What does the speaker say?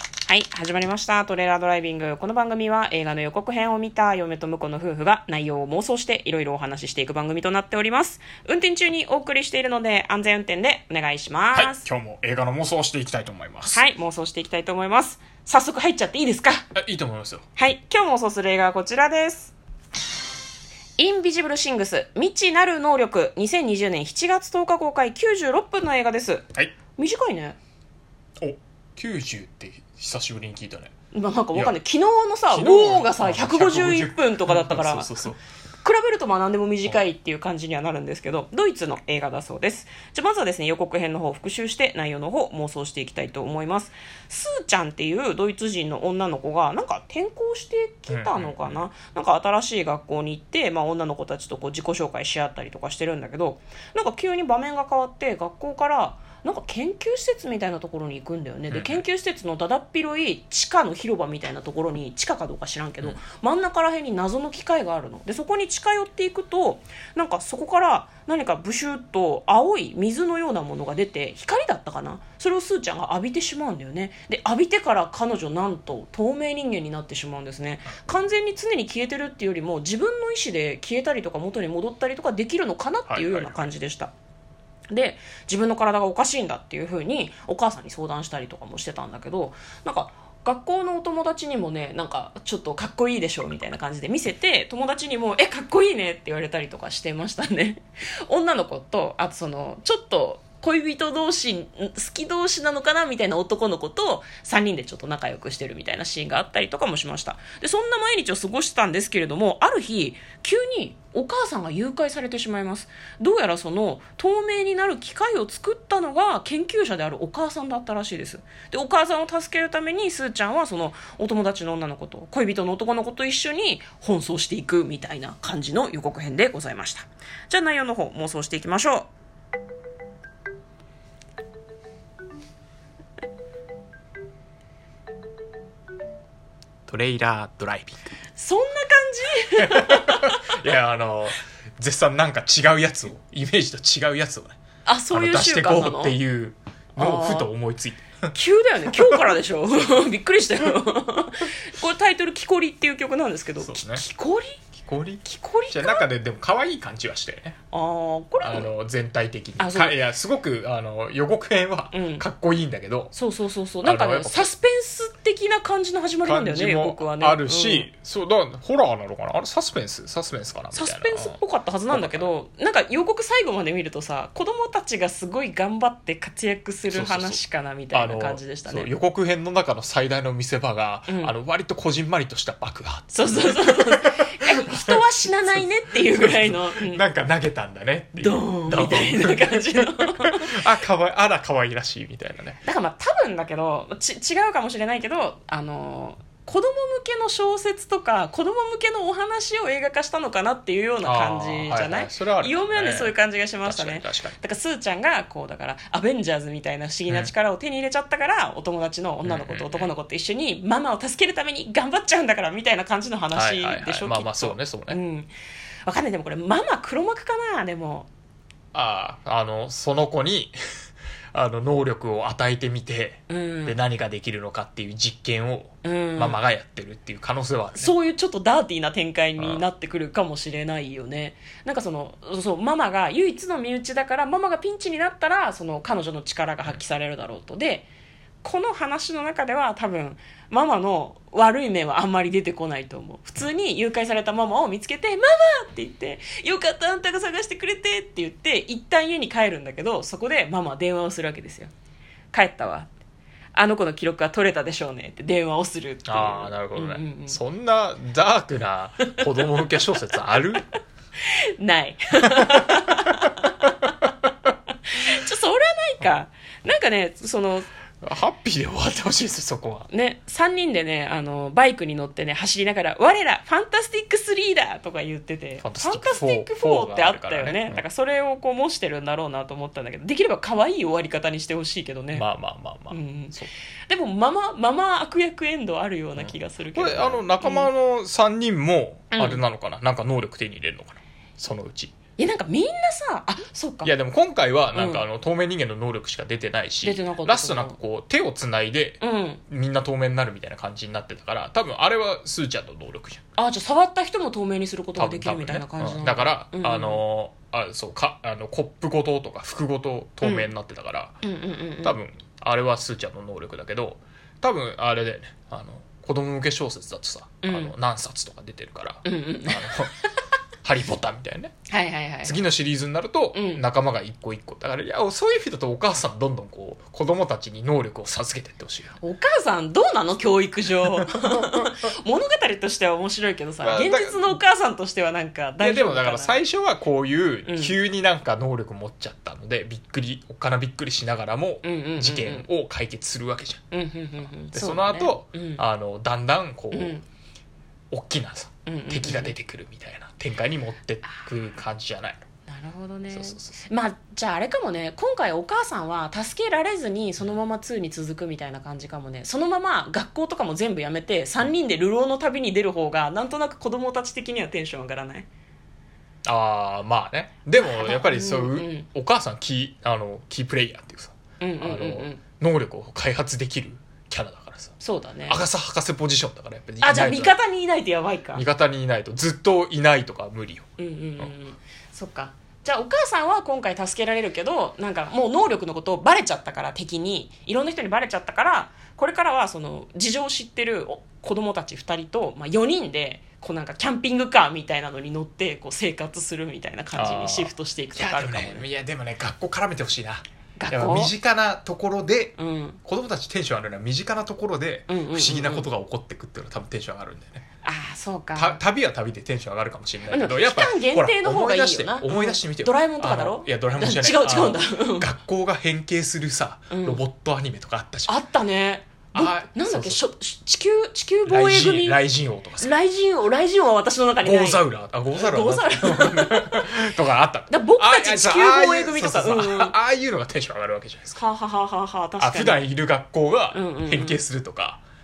はい、始まりました。トレーラードライビング。この番組は映画の予告編を見た嫁と婿の夫婦が内容を妄想していろいろお話ししていく番組となっております。運転中にお送りしているので安全運転でお願いしまはい、す。今日も映画の妄想をしていきたいと思います。はい、妄想していきたいと思います。早速入っちゃっていいですかあいいと思いますよ。はい、今日妄想する映画はこちらです。インビジブルシングス未知なる能力2020年7月10日公開96分の映画です。はい。短いね。お、90って久しぶりに聞いたね。まあ、なんかわかんないいや昨日のさ「ウ昨日ォー」がさあ151分とかだったから そうそうそ比べるとまあ何でも短いっていう感じにはなるんですけどドイツの映画だそうですじゃあまずはですね予告編の方を復習して内容の方を妄想していきたいと思いますスーちゃんっていうドイツ人の女の子がなんか転校してきたのかな、なんか新しい学校に行って、まあ、女の子たちとこう自己紹介し合ったりとかしてるんだけどなんか急に場面が変わって学校からなんか研究施設みたいなところに行くんだよね、うでん研究施設のだだっ広い地下の広場みたいなところに地下かどうか知らんけど、うん真ん中ら辺に謎の機械があるのでそこに近寄っていくとなんかそこから何かブシュッと青い水のようなものが出て光だったかなそれをスーちゃんが浴びてしまうんだよねで浴びてから彼女なんと透明人間になってしまうんですね完全に常に消えてるっていうよりも自分の意思で消えたりとか元に戻ったりとかできるのかなっていうような感じでした、で自分の体がおかしいんだっていうふうにお母さんに相談したりとかもしてたんだけどなんか学校のお友達にもねなんかちょっとかっこいいでしょみたいな感じで見せて友達にも「えかっこいいね」って言われたりとかしてましたね女の子とあとそのちょっと恋人同士ん好き同士なのかなみたいな男の子と3人でちょっと仲良くしてるみたいなシーンがあったりとかもしましたでそんな毎日を過ごしてたんですけれどもある日急にお母さんが誘拐されてしまいますどうやらその透明になる機械を作ったのが研究者であるお母さんだったらしいですでお母さんを助けるためにすーちゃんはそのお友達の女の子と恋人の男の子と一緒に奔走していくみたいな感じの予告編でございましたじゃあ内容の方妄想していきましょうトレイラードライ ビンそんな感じグ。いや、あの、絶賛なんか違うやつを、イメージと違うやつをね、あそういあうの出し習て慣なこうのっていうのをあーふと思いついて。急だよね今日からでし ょびっくりしたよこれタイトル「木こり」っていう曲なんですけど、そうきね木こり木こり木こりじゃかああ中ででも可愛い感じはしてね。あーこれあの、全体的に。あそうかいや、すごく、あの、予告編はうんかっこいいんだけど、そうそうそうそうなんかあのねやっぱサスペンス的な感じの始まりなん感だよじね予も告はねあるし、そうだからホラーなのかなあれサスペンスサスペンスかなみたいサなスペンスっぽかったはずなんだけどなんか予告最後まで見るとさ子供たちがすごい頑張って活躍する話かなみたいな感じでしたあのそうね予告編の中の最大の見せ場が、うんあの割とこじんまりとした爆破そうそうそうそう人は死なないねっていうぐらい のうんなんか投げたんだねっていうドーンみたいドーン な感じのだかあかわいあら可愛いらしいみたいなねらまあ多分だけどち違うかもしれないけどあの子供向けの小説とか子供向けのお話を映画化したのかなっていうような感じじゃあーはないいはいそれはあるね嫁はねそういう感じがしましたね確かに確かにだからスーちゃんがこうだからアベンジャーズみたいな不思議な力を手に入れちゃったから、お友達の女の子と男の子と一緒にママを助けるために頑張っちゃうんだからみたいな感じの話はいはいではしいょまあまあきっとそうねそうね、うんわかんないでもこれママ黒幕かなでもあああのその子に あの能力を与えてみて、うんで何ができるのかっていう実験を、うんママがやってるっていう可能性はあるねそういうちょっとダーティーな展開になってくるかもしれないよね。なんかその、そう、ママが唯一の身内だから、ママがピンチになったら、その彼女の力が発揮されるだろうと。で、この話の中では多分、ママの悪い面はあんまり出てこないと思う。普通に誘拐されたママを見つけて、ママって言って、よかった、あんたが探してくれてって言って、一旦家に帰るんだけど、そこでママは電話をするわけですよ。帰ったわ。あの子の記録は取れたでしょうねって電話をするっていうああなるほどね、うんうんうんそんなダークな子供向け小説あるない。 ちょ、それはないか。なんかね、その、 ハッピーで終わってほしいですそこはね、3人でね、あの、バイクに乗ってね、走りながら、我ら、ファンタスティック3だとか言ってて、フファァンンタスティックタスティック4ってあったよフォーがあるからね。ねうんだからそれをこう模してるんだろうなと思ったんだけど、できれば可愛い終わり方にしてほしいけどね。まあまあまあまうあ、んうんそうでも、ママ、ママ悪役エンドあるような気がするけこど、れあの仲間の3人もうんあれなのかな、なんか能力手に入れるのかなそのうちいやなんかみんなさあそうかいやでも今回はなんかあの透明人間の能力しか出てないし、出てなかったラストなんかこう手をつないでうんみんな透明になるみたいな感じになってたから多分あれはスーちゃんの能力じゃんあじゃあ触った人も透明にすること多が分できるみたいな感じ多分ねなうんんだから、うんあのあそうかあのコップごととか服ごと透明になってたから、うんうんうんうん多分あれはスーちゃんの能力だけど多分あれだよねあの子供向け小説だとさ、うんあの何冊とか出てるから、うんうんあの ハリー・ポッターみたいなねはいはいはい次のシリーズになるとうん仲間が一個一個だからいやそういう人だとお母さんどんどんこう子供たちに能力を授けてってほしいよねお母さんどうなの教育 上物語としては面白いけどまさあ現実のお母さんとしてはなんかいや大で丈も夫かだなから最初はこうういんう急になんか能力持っちゃったのでびっくりおっかなびっくりしながらもうんうんうんうん事件を解決するわけじゃんうんうんうんうんでうそのだね後うんあのだんだんこうんう大きなさうんうんうん敵が出てくるみたいな展開に持ってく感じじゃないなるほどねそうそうそうそまあじゃああれかもね今回お母さんは助けられずにそのまま2に続くみたいな感じかもねそのまま学校とかも全部やめて3人で流浪の旅に出る方がなんとなく子供たち的にはテンション上がらないああまあねでもやっぱりそううんういうんお母さんキーあのキープレイヤーっていうさうんうんあうんのうん能力を開発できるキャラだからさそうだねアガサ博士ポジションだからやっぱりあじゃあいない味と方にいないとやばいか味方にいないとずっといないとかは無理ようんうんうんうんそっかじゃあお母さんは今回助けられるけどなんかもう能力のことをバレちゃったから敵にいろんな人にバレちゃったからこれからはその事情を知ってるお子供たち2人と、まあ、4人でこうなんかキャンピングカーみたいなのに乗ってこう生活するみたいな感じにシフトしていくいとかやあでるもかもねねいやでもね学校絡めてほしいなやっ学ぱ校身近なところでうん子供たちテンション上がるのは身近なところでう不んうんうんうん思議なことが起こってくっていうのは多分テンション上がるんだよねああそうたか旅は旅でテンション上がるかもしれないけうどんやっぱ期間限定の方がいいよなほら思い出して思い出してみてよドラえもんとかだろあのいやドラえもんじゃない 違う違うんだあの学校が変形するさうんロボットアニメとかあったじゃんあったねぼあなんだっけそしょし地球地球防衛雷神組雷神王とかさ雷神王雷神王は私の中にゴないーザウラーあゴーザウラーゴーザウーとかあっただから僕たち地球防衛組とかああいうそうそうそううんうんああいうのがテンション上がるわけじゃないですかはあはあはあはあはあ確かあに普段いる学校がうんうんうん変形するとか、